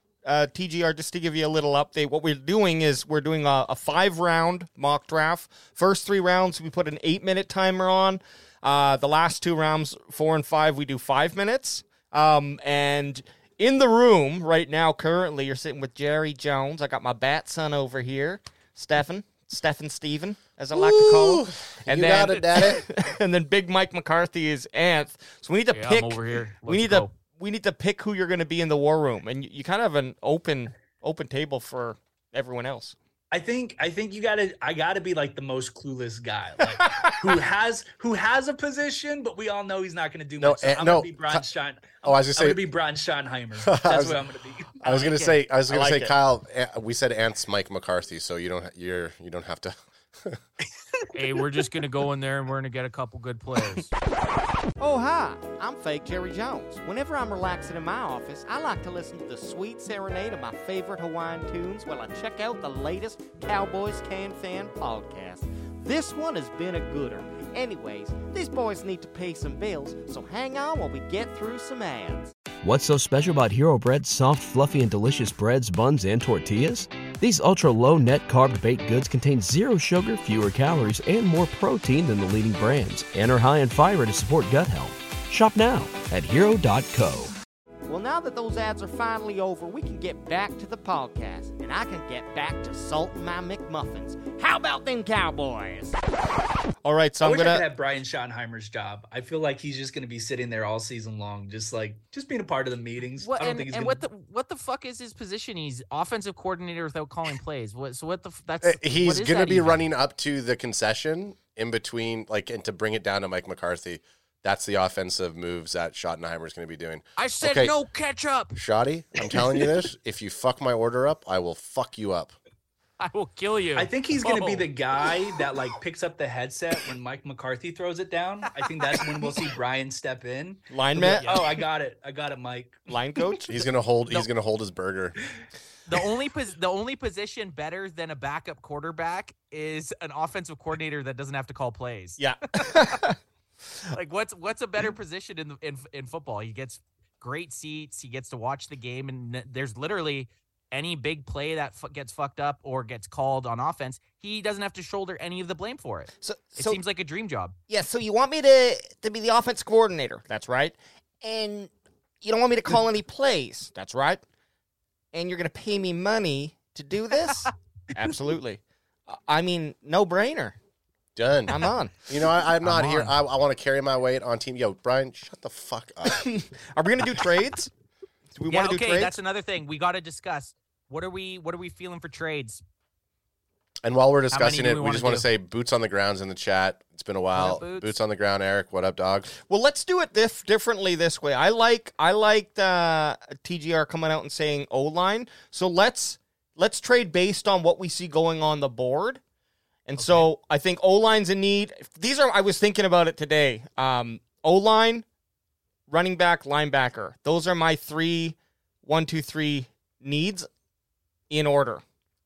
uh tgr just to give you a little update what we're doing is we're doing a, a five round mock draft first three rounds we put an eight minute timer on uh the last two rounds four and five we do five minutes um and in the room right now currently you're sitting with jerry jones i got my bat son over here stefan stefan steven as i like to call him and you then got it, Daddy. and then big mike mccarthy is anth so we need to Yeah, I'm pick over here. we Let's need to go. we need to pick who you're going to be in the war room, and you, you kind of have an open open table for everyone else. I think I think you gotta I gotta be like the most clueless guy, like who has who has a position, but we all know he's not gonna do No, much. So eh, I'm no, gonna be Ky- Brian Stein. Oh, I was I'm gonna gonna be say. Brian Schottenheimer. I That's was- what I'm gonna be. I was gonna like it. say. I was gonna I like say, it. Kyle. eh, We said Ant's Mike McCarthy, so you don't. You're. You don't have to. hey, we're just gonna go in there and we're gonna get a couple good players. Oh, hi, I'm fake Jerry Jones. Whenever I'm relaxing in my office, I like to listen to the sweet serenade of my favorite Hawaiian tunes while I check out the latest Cowboys Can Fan podcast. This one has been a gooder. Anyways, these boys need to pay some bills, so hang on while we get through some ads. What's so special about Hero Bread's soft, fluffy, and delicious breads, buns, and tortillas? These ultra low net carb baked goods contain zero sugar, fewer calories, and more protein than the leading brands, and are high in fiber to support gut health. Shop now at hero.co. Well, now that those ads are finally over, we can get back to the podcast, and I can get back to salting my McMuffins. How about them Cowboys? All right, so I I'm wish I could gonna have Brian Schottenheimer's job. I feel like he's just gonna be sitting there all season long, just like just being a part of the meetings. What I don't and, think he's and gonna- what the what the fuck is his position? He's offensive coordinator without calling plays. What so what the f- that's Uh, Eh, what He's is gonna that be even? running up to the concession in between, like, and to bring it down to Mike McCarthy. That's the offensive moves that Schottenheimer's gonna be doing. I said Okay. no ketchup. Shoddy, I'm telling you this. If you fuck my order up, I will fuck you up. I will kill you. I think he's gonna be Whoa. the guy that like picks up the headset when Mike McCarthy throws it down. I think that's when we'll see Brian step in. line Like, man, oh, I got it. I got it, Mike. line coach. He's gonna hold. He's gonna hold his burger. The only pos- the only position better than a backup quarterback is an offensive coordinator that doesn't have to call plays. Yeah, Mm-hmm. Like what's what's a better position in the, in in football? He gets great seats. He gets to watch the game, and n- there's literally any big play that fu- gets fucked up or gets called on offense, he doesn't have to shoulder any of the blame for it. so It so seems like a dream job. yeah, so you want me to to be the offense coordinator? That's right. And you don't want me to call any plays? That's right. And you're gonna pay me money to do this? Absolutely. Uh, I mean, no brainer. Done. I'm on. You know, I, I'm not I'm here. on. I, I want to carry my weight on team. Yo, Brian, shut the fuck up. Are we gonna do trades? Do we yeah, want to okay, do trades? that's another thing we got to discuss. What are we what are we feeling for trades? and while we're many discussing do it, we we, wanna just want do? to say boots on the grounds in the chat. It's been a while. up, Boots? boots? on the ground, Eric. What up, dog? Well, let's do it this differently this way. I like I liked uh, TGR coming out and saying O line. So let's let's trade based on what we see going on the board. And so I think O line's in need. These are I was thinking about it today. Um, o line, running back, linebacker. Those are my three, one, two, three needs in order.